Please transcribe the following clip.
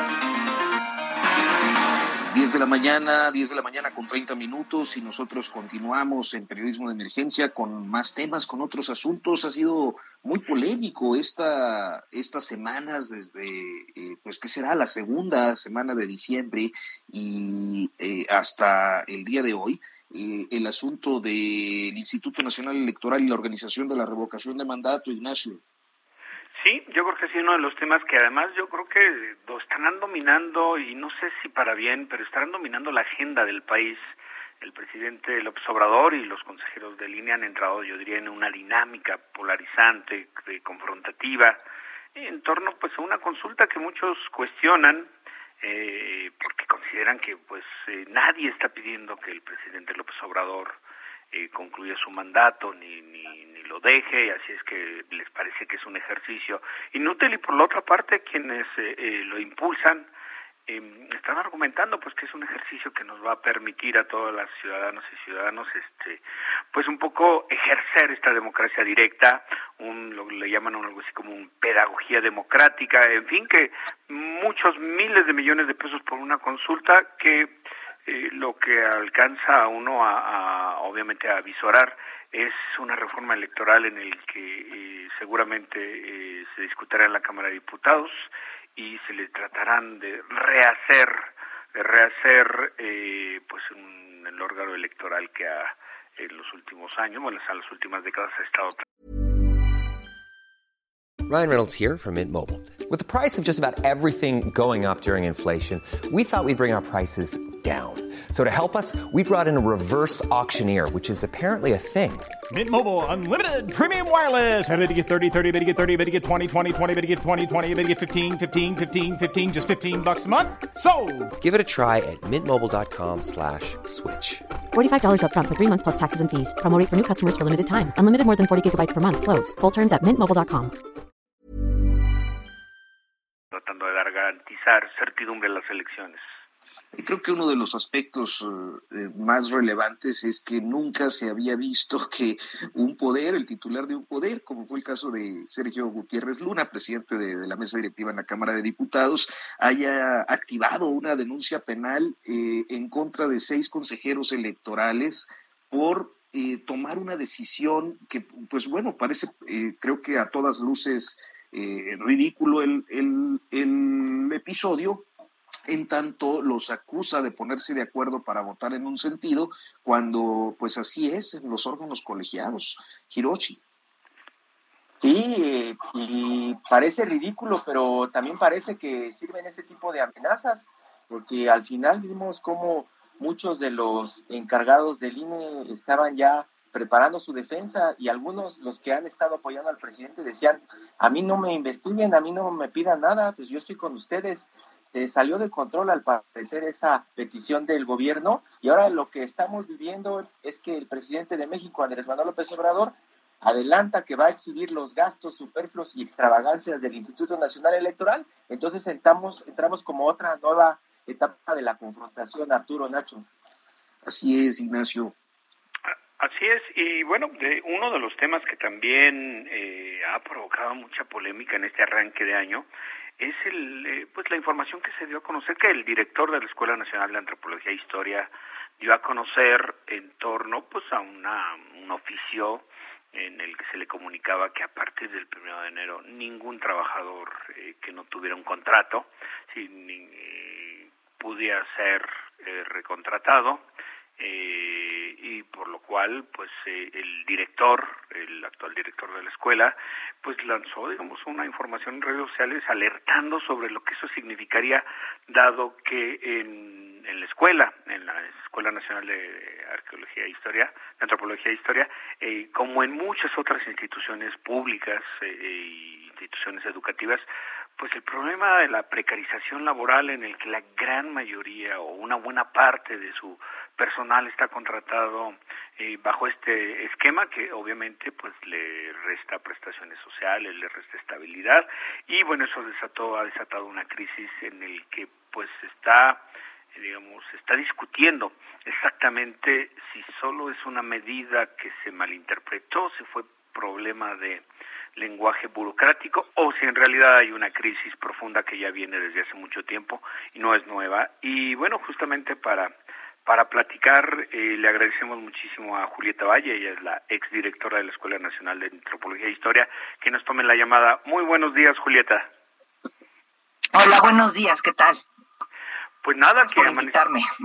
10 de la mañana, 10 de la mañana con 30 minutos y nosotros continuamos en periodismo de emergencia con más temas, con otros asuntos. Ha sido muy polémico esta, estas semanas desde, eh, pues, ¿qué será? La segunda semana de diciembre y eh, hasta el día de hoy. Eh, el asunto del Instituto Nacional Electoral y la organización de la revocación de mandato, Ignacio. Sí, yo creo que sí, uno de los temas que además yo creo que lo estarán dominando, y no sé si para bien, pero estarán dominando la agenda del país. El presidente López Obrador y los consejeros de línea han entrado, yo diría, en una dinámica polarizante, confrontativa, en torno pues a una consulta que muchos cuestionan, eh, porque consideran que pues eh, nadie está pidiendo que el presidente López Obrador eh, concluya su mandato ni, ni, ni lo deje, así es que les parece que es un ejercicio inútil. Y por la otra parte quienes eh, eh, lo impulsan eh, están argumentando pues que es un ejercicio que nos va a permitir a todas las ciudadanos y ciudadanos este pues un poco ejercer esta democracia directa un lo le llaman algo así como un pedagogía democrática en fin que muchos miles de millones de pesos por una consulta que eh, lo que alcanza a uno a, a, obviamente a visorar es una reforma electoral en el que eh, seguramente eh, se discutirá en la Cámara de Diputados y se le tratarán de rehacer de rehacer eh, pues un, el órgano electoral que ha en los últimos años bueno en las últimas décadas ha estado Ryan Reynolds here from Mint Mobile with the price of just about everything going up during inflation we thought we'd bring our prices down. So to help us, we brought in a reverse auctioneer, which is apparently a thing. Mint Mobile unlimited premium wireless. Ready to get 30, 30, bit to get 30, bit to get 20, 20, 20, bit to get 20, 20, bit to get 15, 15, 15, 15 just 15 bucks a month. So, Give it a try at mintmobile.com/switch. $45 upfront for three months plus taxes and fees. Promo rate for new customers for limited time. Unlimited more than 40 gigabytes per month. Slows. Full terms at mintmobile.com. Tratando de dar garantizar certidumbre en las elecciones. Creo que uno de los aspectos eh, más relevantes es que nunca se había visto que un poder, el titular de un poder, como fue el caso de Sergio Gutiérrez Luna, presidente de, la mesa directiva en la Cámara de Diputados, haya activado una denuncia penal eh, en contra de seis consejeros electorales por eh, tomar una decisión que, pues bueno, parece, eh, creo que a todas luces eh, ridículo el, el, episodio, en tanto los acusa de ponerse de acuerdo para votar en un sentido, cuando pues así es en los órganos colegiados. Hiroshi. Sí, y parece ridículo, pero también parece que sirven ese tipo de amenazas, porque al final vimos cómo muchos de los encargados del INE estaban ya preparando su defensa y algunos, los que han estado apoyando al presidente, decían, a mí no me investiguen, a mí no me pidan nada, pues yo estoy con ustedes eh, salió de control al parecer esa petición del gobierno y ahora lo que estamos viviendo es que el presidente de México, Andrés Manuel López Obrador, adelanta que va a exhibir los gastos superfluos y extravagancias del Instituto Nacional Electoral. Entonces entramos, entramos como otra nueva etapa de la confrontación, Arturo Nacho. Así es, Ignacio. Así es, y bueno, de, uno de los temas que también eh, ha provocado mucha polémica en este arranque de año es el, eh, pues la información que se dio a conocer que el director de la Escuela Nacional de Antropología e Historia dio a conocer en torno pues a una, un oficio en el que se le comunicaba que a partir del primero de enero ningún trabajador eh, que no tuviera un contrato si, ni, eh, pudiera ser eh, recontratado eh, y por lo cual pues eh, el director el actual director de la escuela pues lanzó digamos una información en redes sociales alertando sobre lo que eso significaría dado que en, en la escuela en la escuela nacional de arqueología e historia de antropología e historia eh, como en muchas otras instituciones públicas e instituciones educativas pues el problema de la precarización laboral en el que la gran mayoría o una buena parte de su personal está contratado eh, bajo este esquema que obviamente pues le resta prestaciones sociales, le resta estabilidad y bueno eso desató ha desatado una crisis en el que pues está digamos está discutiendo exactamente si solo es una medida que se malinterpretó, si fue problema de lenguaje burocrático o si en realidad hay una crisis profunda que ya viene desde hace mucho tiempo y no es nueva. Y bueno, justamente para para platicar, eh, le agradecemos muchísimo a Julieta Valle, ella es la exdirectora de la Escuela Nacional de Antropología e Historia, que nos tome la llamada. Muy buenos días, Julieta. Hola, buenos días, ¿qué tal? Pues nada, Gracias que invitarme.